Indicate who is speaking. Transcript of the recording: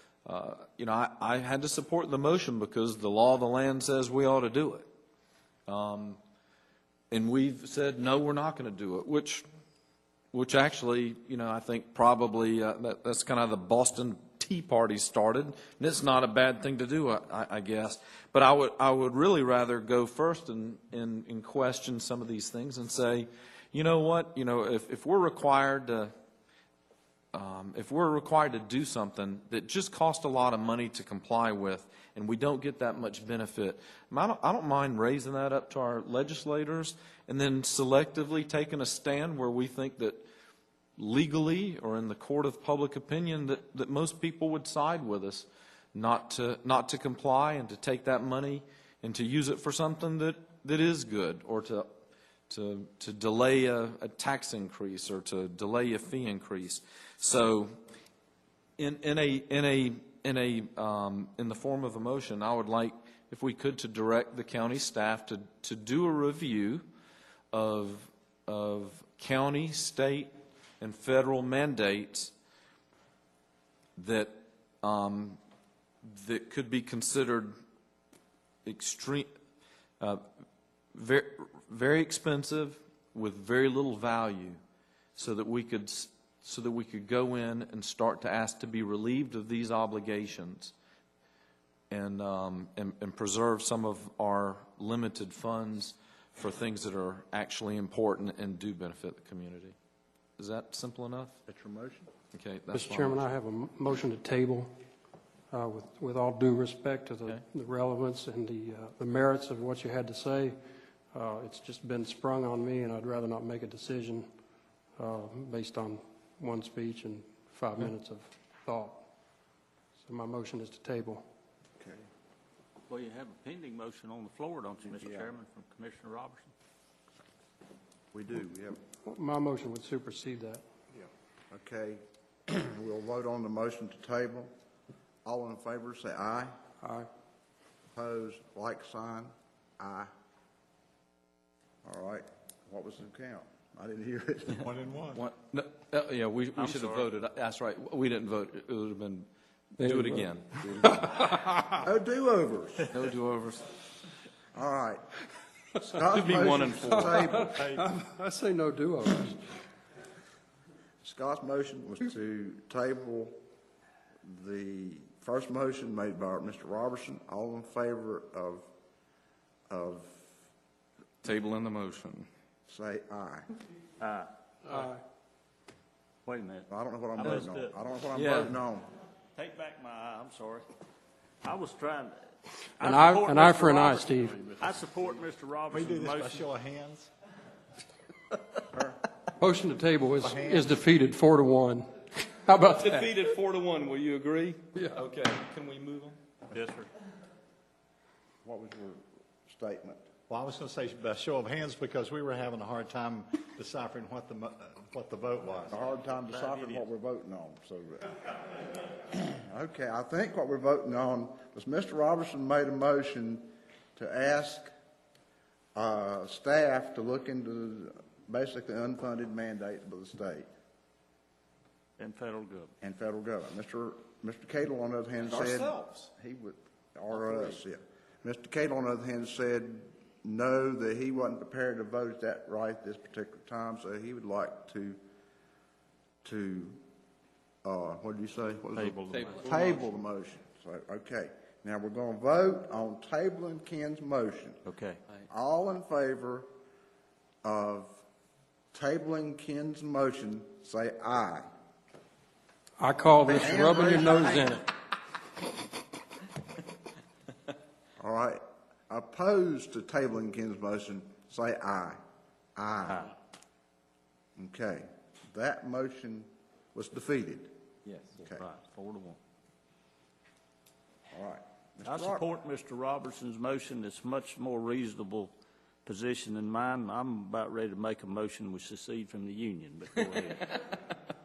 Speaker 1: Uh, You know, I, I had to support the motion because the law of the land says we ought to do it. Um, And we've said, no, we're not going to do it, which, which actually, you know, I think probably, uh, that, that's kind of the Boston Tea Party started, and it's not a bad thing to do, I, I- I guess. But I would, I would really rather go first and, and, and question some of these things and say, you know what, you know, if, if we're required to, um, if we're required to do something that just costs a lot of money to comply with and we don't get that much benefit, I don't, I don't mind raising that up to our legislators and then selectively taking a stand where we think that legally or in the court of public opinion that, that most people would side with us not to, not to comply and to take that money and to use it for something that, that is good or to, to, to delay a, a tax increase or to delay a fee increase. So in, in a, in a, in a, um, in the form of a motion, I would like, if we could, to direct the county staff to, to do a review of, of county, state, and federal mandates that, um, that could be considered extreme, uh, very, very expensive with very little value, so that we could, s- so that we could go in and start to ask to be relieved of these obligations and, um, and, and preserve some of our limited funds for things that are actually important and do benefit the community. Is that simple enough?
Speaker 2: That's your motion?
Speaker 1: Okay. that's
Speaker 3: Mr.
Speaker 1: my
Speaker 3: Chairman,
Speaker 1: motion.
Speaker 3: I have a m- motion to table uh, with with all due respect to the
Speaker 1: Okay.
Speaker 3: the relevance and the uh, the merits of what you had to say. Uh, It's just been sprung on me, and I'd rather not make a decision uh, based on one speech and five minutes of thought. So my motion is to table.
Speaker 2: Okay.
Speaker 4: Well, you have a pending motion on the floor, don't you, Mr.
Speaker 2: Yeah.
Speaker 4: Chairman, from Commissioner Robertson?
Speaker 2: We do, we have,
Speaker 3: My motion would supersede that.
Speaker 2: yeah. Okay. We'll vote on the motion to table. All in favor, say aye.
Speaker 3: Aye.
Speaker 2: Opposed, like sign, aye. All right. What was the count? I didn't hear it.
Speaker 5: One and one.
Speaker 1: What- no, uh, Yeah, we, we
Speaker 4: I'm
Speaker 1: should have
Speaker 4: sorry.
Speaker 1: voted. That's right. We didn't vote. It would have been, do it again.
Speaker 2: No Oh, do-overs.
Speaker 1: No do-overs.
Speaker 2: All right. Scott's
Speaker 1: be one and
Speaker 2: motion was tabled.
Speaker 3: I say no do-overs.
Speaker 2: Scott's motion was to table the first motion made by Mr. Robertson. All in favor of, of,
Speaker 1: Table in the motion.
Speaker 2: say aye.
Speaker 3: Aye.
Speaker 4: Wait a minute.
Speaker 2: I don't know what I'm
Speaker 4: I
Speaker 2: voting
Speaker 4: missed
Speaker 2: on.
Speaker 4: it.
Speaker 2: I don't know what I'm
Speaker 1: Yeah.
Speaker 2: voting on.
Speaker 4: Take back my aye, I'm sorry. I was trying.
Speaker 3: An eye-
Speaker 4: support
Speaker 3: an eye
Speaker 4: Mr.
Speaker 3: for an eye,
Speaker 4: Robertson.
Speaker 3: Steve.
Speaker 4: I support Mr.
Speaker 5: We do
Speaker 4: Robertson's
Speaker 5: this by
Speaker 4: motion.
Speaker 5: show of hands?
Speaker 3: Motion to table is is defeated four to one. How about that?
Speaker 1: Defeated four to one, will you agree?
Speaker 3: Yeah.
Speaker 1: Okay, can we move on?
Speaker 4: Yes, sir.
Speaker 2: What was your statement?
Speaker 5: Well, I was going to say by show of hands because we were having a hard time deciphering what the, mo- uh, what the vote was.
Speaker 2: A hard time deciding what we're voting on, so. uh, Okay, I think what we're voting on was Mr. Robertson made a motion to ask, uh, staff to look into basically unfunded mandates by the state
Speaker 4: And federal government.
Speaker 2: and federal government. Mr. Mr. Cato, on the other hand, said.
Speaker 5: Ourselves.
Speaker 2: He would, or us, yeah. Mr. Cato, on the other hand, said no, that he wasn't prepared to vote at that right this particular time, so he would like to, to, uh, what did you say? What was it?
Speaker 4: Table the Table.
Speaker 2: Table the motion. So, okay. Now, we're gonna vote on tabling Ken's motion.
Speaker 4: Okay.
Speaker 2: All in favor of tabling Ken's motion, say aye.
Speaker 3: I call this
Speaker 2: And
Speaker 3: rubbing your
Speaker 2: raise
Speaker 3: nose in it.
Speaker 2: All right. Opposed to tabling Ken's motion, say aye. Aye. Okay. That motion was defeated.
Speaker 1: Yes.
Speaker 2: Okay.
Speaker 4: Right, four to one.
Speaker 2: All right. Mr.
Speaker 4: I
Speaker 2: Roberts.
Speaker 4: support Mr. Robertson's motion. It's much more reasonable position than mine. I'm about ready to make a motion we secede from the union, but go ahead.